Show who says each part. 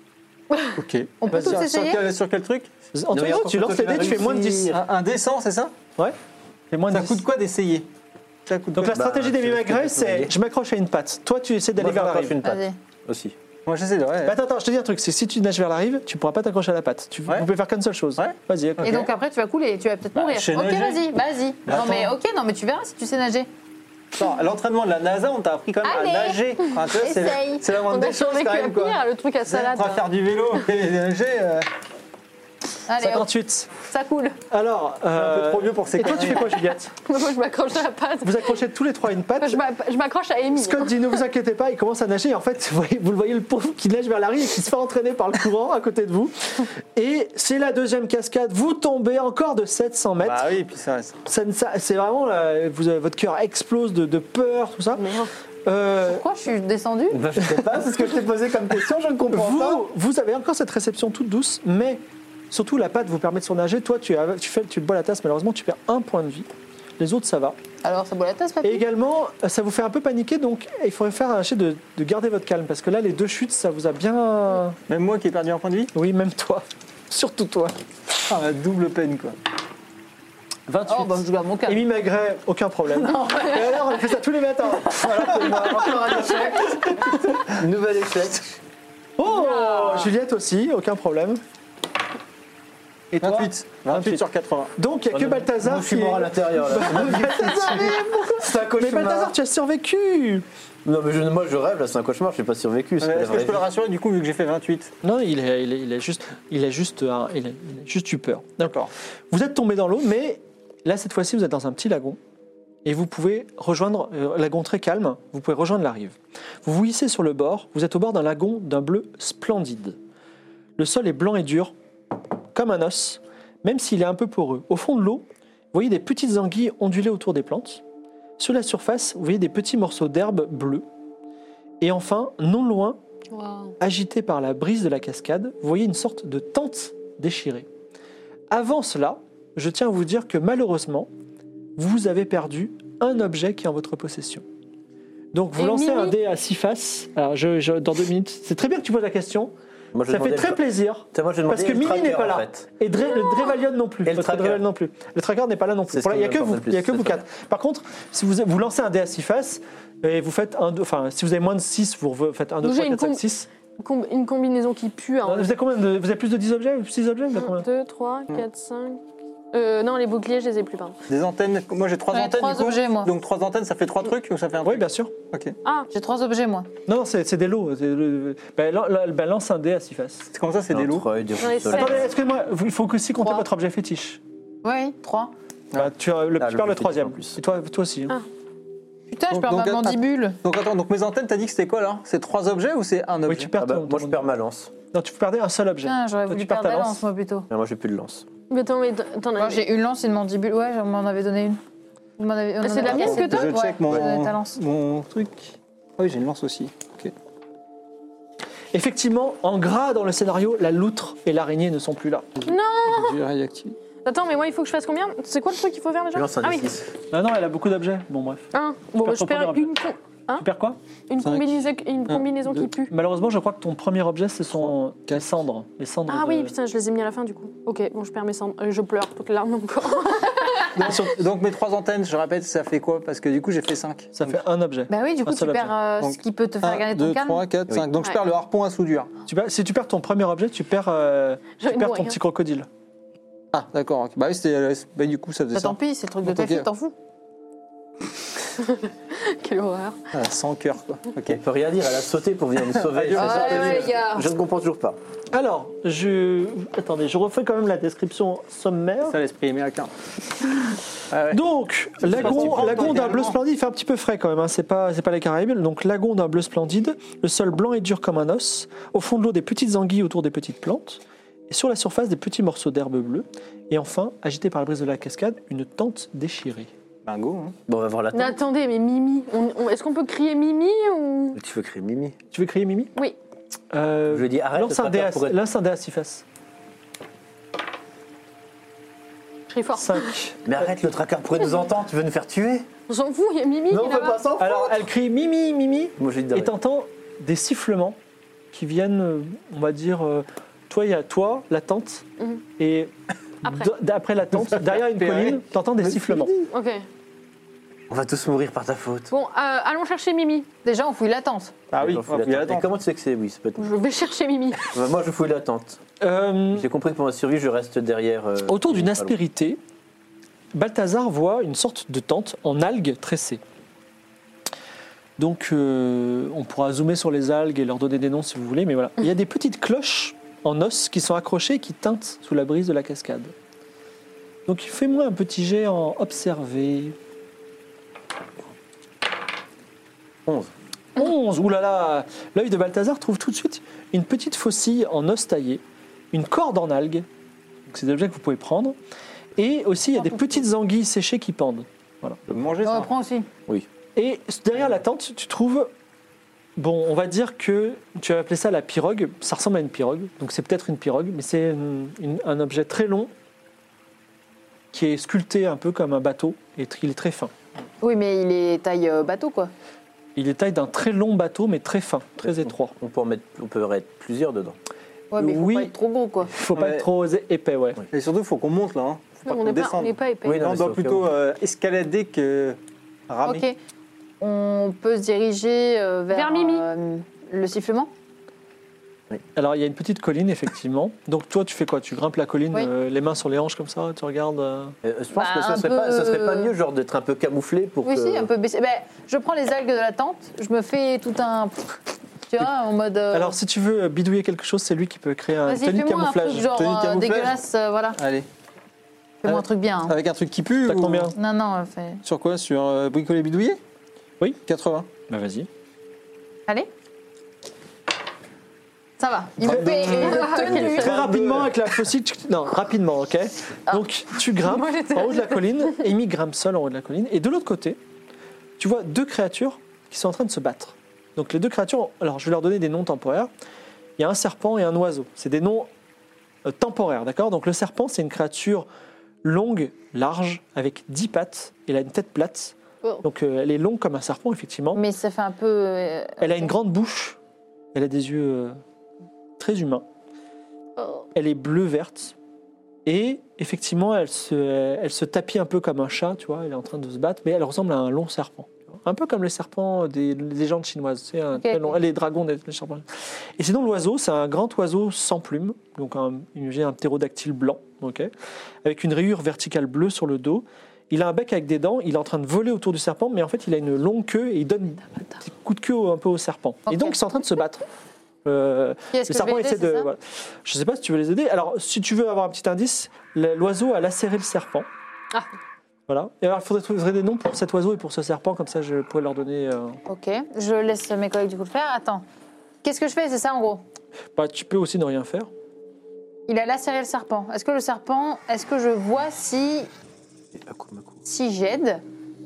Speaker 1: Ok.
Speaker 2: On peut tous
Speaker 1: Sur- sur,
Speaker 2: essayer
Speaker 1: quel, sur quel truc
Speaker 3: En tout
Speaker 4: mais
Speaker 3: cas,
Speaker 4: attends,
Speaker 3: tu lances les
Speaker 4: toi, tu
Speaker 3: dés,
Speaker 4: vas
Speaker 3: tu fais moins de 10.
Speaker 4: réussir.
Speaker 1: Un, un dessin, c'est ça
Speaker 3: Ouais. Fais moins de
Speaker 1: Ça
Speaker 3: 10.
Speaker 1: coûte quoi d'essayer Ça coûte
Speaker 3: Donc
Speaker 1: quoi
Speaker 3: la stratégie des
Speaker 4: Bah, tu-
Speaker 3: Mimagrés,
Speaker 4: tu-
Speaker 3: c'est je m'accroche à une patte. Toi, tu essaies d'aller
Speaker 4: Moi, je
Speaker 3: vers la
Speaker 4: m'accroche
Speaker 3: rive.
Speaker 4: une patte
Speaker 2: Vas-y.
Speaker 4: aussi.
Speaker 1: Moi, j'essaie de. Ouais.
Speaker 3: Bah, attends, attends, je te dis un truc, c'est si tu nages vers la rive, tu pourras pas t'accrocher à la patte. Tu,
Speaker 1: Ouais.
Speaker 3: Vous pouvez faire qu'une seule chose.
Speaker 1: Ouais.
Speaker 3: Vas-y.
Speaker 2: Et donc après, tu vas couler, tu vas peut-être
Speaker 1: Bah,
Speaker 2: mourir.
Speaker 1: je sais
Speaker 2: Ok,
Speaker 1: nager.
Speaker 2: vas-y, vas-y.
Speaker 1: Bah,
Speaker 2: Non, mais
Speaker 1: attends.
Speaker 2: ok, non, mais tu verras si tu sais nager.
Speaker 1: Attends, à l'entraînement de la NASA, on t'a appris quand même
Speaker 2: Allez.
Speaker 1: à nager. Enfin, tu vois, c'est la-
Speaker 2: Essaye.
Speaker 1: C'est la
Speaker 5: On
Speaker 1: moindre
Speaker 5: a
Speaker 1: des choses
Speaker 5: changé
Speaker 1: quand
Speaker 5: que
Speaker 1: même, quoi.
Speaker 5: pire, le truc à
Speaker 1: On
Speaker 5: salade. euh,
Speaker 1: va faire du vélo et nager. euh,
Speaker 2: Allez, hop,
Speaker 3: 58.
Speaker 5: Ça coule.
Speaker 3: Alors,
Speaker 1: un peu
Speaker 3: euh,
Speaker 1: trop vieux pour ces
Speaker 3: et toi, tu
Speaker 1: conneries.
Speaker 3: fais quoi, Juliette
Speaker 5: Moi, je m'accroche à la patte.
Speaker 3: Vous accrochez tous les trois à une patte.
Speaker 5: Je m'a- je m'accroche à Amy.
Speaker 3: Scott dit ne vous inquiétez pas, il commence à nager. En fait, vous, voyez- vous le voyez le pauvre qui nage vers la rive et qui se fait entraîner par le courant à côté de vous. Et c'est la deuxième cascade. Vous tombez encore de 700 mètres.
Speaker 1: Bah oui, puis ça reste.
Speaker 3: Ça ne- ça- c'est vraiment là, vous avez- votre cœur explose de, de peur, tout ça. Euh,
Speaker 2: pourquoi je suis descendue
Speaker 1: Je sais pas, Hein, c'est ce que je t'ai posé comme question, je ne comprends pas.
Speaker 3: vous, vous avez encore cette réception toute douce, mais surtout la patte vous permet de surnager. Toi, tu, as- tu fais, tu te bois la tasse, malheureusement, tu perds un point de vie. Les autres, ça va.
Speaker 2: Alors, ça boit la tasse, papy
Speaker 3: Et également, ça vous fait un peu paniquer, donc il faudrait faire un jet de, de garder votre calme, parce que là, les deux chutes, ça vous a bien.
Speaker 1: Même moi qui ai perdu un point de vie,
Speaker 3: Oui, même toi. Surtout toi.
Speaker 1: ah, double peine quoi.
Speaker 3: 28.
Speaker 2: Oh, bah, je garde mon calme.
Speaker 3: Émy Magret, aucun problème. Et alors, on fait ça tous les matins. Voilà, pour moi. Encore un échec.
Speaker 4: Nouvel échec.
Speaker 3: Oh Juliette aussi, aucun problème. Et toi
Speaker 1: 28. 28 sur 80.
Speaker 3: Donc, il n'y a que Balthazar
Speaker 4: Je suis
Speaker 3: qui est-
Speaker 4: mort à l'intérieur. là.
Speaker 3: Balthazar, mais pourquoi
Speaker 4: C'est un
Speaker 3: Mais Balthazar, tu as survécu
Speaker 4: Non, mais je- moi je rêve, là, c'est un cauchemar, je n'ai pas survécu. c'est
Speaker 1: Ouais,
Speaker 4: la
Speaker 1: Est-ce que
Speaker 4: vraie
Speaker 1: je peux le
Speaker 4: vie.
Speaker 1: rassurer du coup, vu que j'ai fait 28
Speaker 3: Non, il a, il a- il a juste, il a juste, un- il a- il a juste eu peur. D'accord. Vous êtes tombé dans l'eau, mais là cette fois-ci vous êtes dans un petit lagon et vous pouvez rejoindre euh, lagon très calme. Vous pouvez rejoindre la rive. Vous vous hissez sur le bord. Vous êtes au bord d'un lagon d'un bleu splendide. Le sol est blanc et dur, comme un os, même s'il est un peu poreux. Au fond de l'eau, vous voyez des petites anguilles ondulées autour des plantes. Sur la surface, vous voyez des petits morceaux d'herbe bleue. Et enfin, non loin,
Speaker 5: Waouh.
Speaker 3: agité par la brise de la cascade, vous voyez une sorte de tente déchirée. Avant cela, je tiens à vous dire que malheureusement, vous avez perdu un objet qui est en votre possession. Donc vous
Speaker 5: Et
Speaker 3: lancez un
Speaker 5: Mimi
Speaker 3: dé à six faces. Alors je, je- dans deux minutes, c'est très bien que tu poses la question.
Speaker 4: Moi, je
Speaker 3: Ça fait
Speaker 4: demandais-
Speaker 3: très plaisir.
Speaker 4: Putain, moi, je demandais
Speaker 3: Parce que
Speaker 4: le
Speaker 3: Mimi
Speaker 4: tracker,
Speaker 3: n'est pas
Speaker 4: en
Speaker 3: là.
Speaker 4: fait.
Speaker 3: Et Dre- le Drevalion non plus.
Speaker 4: Et le
Speaker 3: Votre
Speaker 4: tracker.
Speaker 3: Drevalion non plus. Le tracker n'est pas là non plus.
Speaker 4: C'est ce
Speaker 3: Pour là,
Speaker 4: qui
Speaker 3: Il n'y a que
Speaker 4: m'importe
Speaker 3: vous.
Speaker 4: le plus,
Speaker 3: Il y a que
Speaker 4: c'est
Speaker 3: vous
Speaker 4: très
Speaker 3: quatre. Par contre, si vous, vous lancez un dé à six faces et vous faites un, deux- enfin, si vous avez moins de 6, vous re- faites un, deux,
Speaker 5: Nous,
Speaker 3: trois,
Speaker 5: j'ai une
Speaker 3: quatre, cinq,
Speaker 5: comb-
Speaker 3: six.
Speaker 5: Com- Une combinaison qui pue.
Speaker 3: Non,
Speaker 5: Hein.
Speaker 3: Euh, Vous avez combien de- Vous avez plus de 10 objets 6 objets vous avez
Speaker 5: 1,
Speaker 3: combien
Speaker 5: 2, 3, 4, 5. Euh, non, les boucliers, je les ai plus, pardon.
Speaker 1: Des antennes Moi j'ai 3
Speaker 2: Ouais,
Speaker 1: antennes
Speaker 2: trois
Speaker 1: du coup.
Speaker 2: objets, moi.
Speaker 1: Donc 3 antennes, ça fait 3 trucs ou ça fait un
Speaker 3: Oui,
Speaker 1: truc
Speaker 3: bien sûr.
Speaker 1: Ok.
Speaker 5: Ah,
Speaker 2: J'ai trois objets, moi.
Speaker 3: Non, non, c'est c'est des lots. c'est le- ben, lan- lan- ben, lance un dé à 6 faces.
Speaker 1: C'est comme ça, c'est
Speaker 4: Non,
Speaker 1: des loups.
Speaker 4: trois et deux
Speaker 5: J'en ai
Speaker 4: seuls.
Speaker 5: sept.
Speaker 3: Attendez, excusez-moi, vous- il faut aussi compter
Speaker 2: Trois.
Speaker 3: votre objet fétiche.
Speaker 2: Oui, trois.
Speaker 3: Bah, tu as le,
Speaker 4: Ah,
Speaker 3: tu
Speaker 4: le
Speaker 3: perds le
Speaker 4: fétiche en
Speaker 3: troisième.
Speaker 4: plus.
Speaker 3: Et toi, toi aussi. hein.
Speaker 5: Ah.
Speaker 2: Putain, je
Speaker 1: Donc-
Speaker 2: perds
Speaker 1: donc,
Speaker 2: ma
Speaker 1: attends.
Speaker 2: mandibule.
Speaker 1: Donc attends, donc mes antennes, t'as dit que c'était quoi là C'est 3 objets ou c'est un
Speaker 3: Oui,
Speaker 1: objet
Speaker 3: tu
Speaker 4: Ah
Speaker 3: perds
Speaker 4: bah,
Speaker 3: ton-
Speaker 4: moi, je
Speaker 3: ton-
Speaker 4: perds ma lance.
Speaker 3: Non, tu perdais un seul objet.
Speaker 5: Ah.
Speaker 2: Putain, j'aurais
Speaker 3: Toi,
Speaker 2: voulu
Speaker 3: tu perds ta
Speaker 2: perdre la
Speaker 3: lance.
Speaker 2: lance, moi, plutôt.
Speaker 4: Mais moi, j'ai plus de lance.
Speaker 5: mais attends, mais t- t'en
Speaker 2: Moi,
Speaker 5: as.
Speaker 2: j'ai une lance et une mandibule. Ouais, on m'en avait donné une. Vous m'en avez- on
Speaker 5: Ah, c'est
Speaker 2: en
Speaker 5: de la
Speaker 2: avait-
Speaker 5: mienne que t'as
Speaker 1: Je
Speaker 2: Ouais,
Speaker 1: check
Speaker 2: vous avez ta
Speaker 1: mon,
Speaker 2: lance.
Speaker 1: mon truc. Ah oui, j'ai une lance aussi.
Speaker 3: Effectivement, en gras dans le scénario, la loutre et l'araignée ne sont plus là.
Speaker 1: J'ai réactivé.
Speaker 5: Attends, mais moi, il faut que je fasse combien C'est quoi le truc qu'il faut faire
Speaker 4: Je
Speaker 5: déjà
Speaker 4: lance un
Speaker 5: Ah
Speaker 4: des
Speaker 5: oui,
Speaker 4: six.
Speaker 3: Non, non, elle a beaucoup d'objets. Bon, bref.
Speaker 5: un. Bon, bah,
Speaker 3: ton
Speaker 5: je
Speaker 3: premier
Speaker 5: perds
Speaker 3: objet.
Speaker 5: une, con-
Speaker 3: Tu perds quoi
Speaker 5: une
Speaker 1: Cinq,
Speaker 5: combinaison, une combinaison qui pue.
Speaker 3: Malheureusement, je crois que ton premier objet, ce sont les cendres. Les cendres
Speaker 5: Ah
Speaker 3: de-
Speaker 5: oui, putain, je les ai mis à la fin du coup. Ok, bon, je perds mes cendres. Euh, je pleure, toute larme encore.
Speaker 1: Donc, donc mes 3 antennes, je répète, ça fait quoi Parce que du coup, j'ai fait 5.
Speaker 3: Ça fait un objet.
Speaker 2: Bah oui, du coup,
Speaker 3: Un
Speaker 2: tu
Speaker 3: seul
Speaker 2: perds euh,
Speaker 1: Ah, Donc,
Speaker 2: ce qui peut te faire gagner ton
Speaker 1: 2,
Speaker 2: calme.
Speaker 1: 3, 4,
Speaker 4: Oui.
Speaker 1: 5. Donc je perds
Speaker 5: Ouais.
Speaker 1: le harpon à soudure.
Speaker 5: Ah.
Speaker 3: Tu perds- si tu perds ton premier objet, tu perds, euh,
Speaker 5: J'ai
Speaker 3: tu
Speaker 5: une
Speaker 3: perds ton
Speaker 5: bourrique.
Speaker 3: petit crocodile.
Speaker 1: Ah, d'accord. ok. Bah oui, c'était. Bah, du coup, ça faisait
Speaker 2: Bah, tant
Speaker 1: ça.
Speaker 2: pis, c'est le truc de
Speaker 1: Donc,
Speaker 2: ta
Speaker 1: ok.
Speaker 2: fille, t'en fous.
Speaker 5: Quelle horreur.
Speaker 1: Ah, sans cœur, quoi. Ok.
Speaker 4: Elle peut rien dire, elle a sauté pour venir nous
Speaker 3: Ah,
Speaker 4: sauver. C'est ça, c'est nul.
Speaker 5: gars.
Speaker 4: Je ne comprends toujours pas.
Speaker 3: Alors, je. Attendez, je refais quand même la description sommaire.
Speaker 2: Oh.
Speaker 1: Ça, l'esprit américain. Ah ouais.
Speaker 3: Donc,
Speaker 4: parti
Speaker 3: lagon,
Speaker 4: prendre
Speaker 3: lagon d'un
Speaker 1: littéralement.
Speaker 3: bleu splendide, il fait un petit peu frais quand même, hein, c'est pas, c'est pas les Caraïbes. Donc, lagon d'un bleu splendide, le sol blanc et dur comme un os, au fond de l'eau des petites anguilles autour des petites plantes, et sur la surface des petits morceaux d'herbe bleue, et enfin, agité par la brise de la cascade, une tente déchirée.
Speaker 1: Bingo. hein.
Speaker 4: Bon, on va voir la
Speaker 5: Mais
Speaker 4: tente.
Speaker 5: attendez, mais Mimi, on- on- est-ce qu'on peut crier Mimi ou.
Speaker 4: Tu veux créer Mimi
Speaker 3: Tu veux crier Mimi
Speaker 5: Oui.
Speaker 3: Euh,
Speaker 4: Je lui ai dit arrête.
Speaker 3: Lance
Speaker 4: ça
Speaker 3: un dé à-
Speaker 4: pour être...
Speaker 3: lance un dé à six faces.
Speaker 5: Je suis forte.
Speaker 3: 5.
Speaker 4: Mais arrête le tracas pour nous entendre, tu veux nous faire tuer
Speaker 5: On s'en fout, il y a Mimi
Speaker 4: Non,
Speaker 5: qui
Speaker 4: on peut
Speaker 5: est là-bas.
Speaker 4: pas s'en foutre.
Speaker 3: Alors, elle crie Mimi, Mimi.
Speaker 4: Moi, j'ai dit
Speaker 3: Et
Speaker 4: d'arrêter.
Speaker 3: t'entends des sifflements qui viennent, euh, on va dire, euh, toi, il y a toi, la tente,
Speaker 5: Mhm.
Speaker 3: et
Speaker 5: Après.
Speaker 3: d- d'après la tente, derrière une
Speaker 1: Repérer.
Speaker 3: colline, t'entends des sifflements.
Speaker 5: Ok.
Speaker 4: On va tous mourir par ta faute.
Speaker 5: Bon, euh, allons chercher Mimi.
Speaker 2: Déjà, on fouille la tente.
Speaker 3: Ah oui.
Speaker 4: J'en fouille la
Speaker 1: puis
Speaker 4: tente.
Speaker 1: attends.
Speaker 4: Et comment tu sais que c'est Oui, ça peut être.
Speaker 5: Je vais chercher Mimi.
Speaker 4: Bah, moi, je fouille la tente.
Speaker 3: Euh,
Speaker 4: J'ai compris que pour ma survie, je reste derrière. euh,
Speaker 3: autour d'une
Speaker 4: pas loin.
Speaker 3: aspérité, Balthazar voit une sorte de tente en algues tressées. Donc, euh, on pourra zoomer sur les algues et leur donner des noms si vous voulez, mais voilà. Il y a des petites cloches en os qui sont accrochées et qui teintent sous la brise de la cascade. Donc, fais-moi un petit jet en observer.
Speaker 4: 11.
Speaker 3: 11, oulala L'œil de Balthazar trouve tout de suite une petite faucille en os taillé, une corde en algues, donc c'est des objets que vous pouvez prendre, et aussi il y a des petites anguilles séchées qui pendent.
Speaker 1: Je peux manger
Speaker 2: On
Speaker 1: ça.
Speaker 2: reprend aussi.
Speaker 3: Et derrière la tente, tu trouves, bon, on va dire que tu as appelé ça la pirogue, ça ressemble à une pirogue, donc c'est peut-être une pirogue, mais c'est une- une- un objet très long qui est sculpté un peu comme un bateau, et tr- il est très fin.
Speaker 2: Oui, mais il est taille euh, bateau, quoi.
Speaker 3: Il est taille d'un très long bateau, mais très fin, très étroit.
Speaker 4: On peut, en mettre, on peut en mettre plusieurs dedans.
Speaker 2: Ouais, mais il faut
Speaker 3: Oui.
Speaker 2: pas être trop gros, quoi.
Speaker 3: Il faut pas
Speaker 1: Ouais.
Speaker 3: être trop osé- épais, ouais.
Speaker 1: Et surtout, il faut qu'on monte là. hein. Faut pas
Speaker 5: Non, on
Speaker 1: qu'on
Speaker 5: n'est pas, on
Speaker 1: descende.
Speaker 5: n'est pas épais.
Speaker 4: Oui, non,
Speaker 1: Non,
Speaker 4: mais
Speaker 1: on
Speaker 4: c'est
Speaker 1: doit
Speaker 4: au cas
Speaker 1: plutôt
Speaker 4: où.
Speaker 1: euh, escalader que ramer.
Speaker 2: Ok. On peut se diriger euh, vers,
Speaker 5: Vers Mimi.
Speaker 2: euh, le sifflement
Speaker 3: Alors il y a une petite colline effectivement. Donc toi tu fais quoi Tu grimpes la colline,
Speaker 2: Oui.
Speaker 3: euh, les mains sur les hanches comme ça, tu regardes. euh,
Speaker 4: Euh, je
Speaker 2: Bah,
Speaker 4: pense que ça
Speaker 2: un
Speaker 4: serait, pas,
Speaker 2: peu-
Speaker 4: ça
Speaker 2: euh,
Speaker 4: serait pas mieux, genre, d'être un peu camouflé pour
Speaker 2: Oui,
Speaker 4: que.
Speaker 2: si, un peu baissé. Ben, je prends les algues de la tente, je me fais tout un. Tu vois, en mode. euh,
Speaker 3: Alors si tu veux euh, bidouiller quelque chose, c'est lui qui peut créer un
Speaker 2: vas-y,
Speaker 3: tenue de
Speaker 2: fais-moi un
Speaker 3: camouflage.
Speaker 2: truc genre
Speaker 1: Tenue
Speaker 2: euh,
Speaker 1: camouflage.
Speaker 2: dégueulasse, euh, voilà.
Speaker 1: Allez.
Speaker 2: Fais-moi
Speaker 1: Euh,
Speaker 2: un truc bien. hein.
Speaker 1: Avec un truc qui pue
Speaker 3: T'as
Speaker 1: ou-
Speaker 3: combien
Speaker 2: Non, non, euh, fais-
Speaker 1: Sur quoi Sur euh, bricoler bidouiller
Speaker 3: Oui.
Speaker 1: 80.
Speaker 3: Bah vas-y.
Speaker 2: Allez. Ça va. Il me fait une autre tenue.
Speaker 3: Très rapidement avec la faucille. tu- Non, rapidement, ok.
Speaker 2: Ah.
Speaker 3: Donc tu grimpes
Speaker 2: Moi, j'étais-
Speaker 3: en haut de la colline. Amy grimpe seule en haut de la colline. Et de l'autre côté, tu vois deux créatures qui sont en train de se battre. Donc les deux créatures, alors je vais leur donner des noms temporaires. Il y a un serpent et un oiseau. C'est des noms euh, temporaires, d'accord Donc le serpent, c'est une créature longue, large, avec dix pattes. Elle a une tête plate.
Speaker 5: Oh.
Speaker 3: Donc euh, elle est longue comme un serpent, effectivement.
Speaker 2: Mais ça fait un peu. euh,
Speaker 3: Elle a une grande bouche. Elle a des yeux euh, très humains.
Speaker 5: Oh.
Speaker 3: Elle est bleu-verte. Et effectivement, elle se, elle se tapit un peu comme un chat, tu vois. Elle est en train de se battre, mais elle ressemble à un long serpent. tu vois. Un peu comme les serpents des des légendes chinoises. C'est un
Speaker 2: Ok.
Speaker 3: très long- les dragons des des serpents. Et sinon, l'oiseau, c'est un grand oiseau sans plumes. Donc, un, imaginez un ptérodactyle blanc, ok, avec une rayure verticale bleue sur le dos. Il a un bec avec des dents, il est en train de voler autour du serpent, mais en fait, il a une longue queue et il donne des coups de queue au- un peu au serpent.
Speaker 2: Ok.
Speaker 3: Et donc, ils sont en train de se battre. Euh,
Speaker 2: Qui
Speaker 3: le
Speaker 2: est-ce que je
Speaker 3: serpent
Speaker 2: vais aider,
Speaker 3: essaie de.
Speaker 2: c'est ça
Speaker 3: voilà. Je sais pas si tu veux les aider. Alors, si tu veux avoir un petit indice, la- l'oiseau a lacéré le serpent.
Speaker 5: Ah.
Speaker 3: Voilà. Et alors, il faudrait trouver des noms pour cet oiseau et pour ce serpent, comme ça, je pourrais leur donner. euh,
Speaker 2: Ok, je laisse mes collègues du coup le faire. Attends. Qu'est-ce que je fais, c'est ça en gros
Speaker 3: Bah, tu peux aussi ne rien faire.
Speaker 2: Il a lacéré le serpent. Est-ce que le serpent, est-ce que je vois si,
Speaker 4: Et Akumaku,
Speaker 2: si j'aide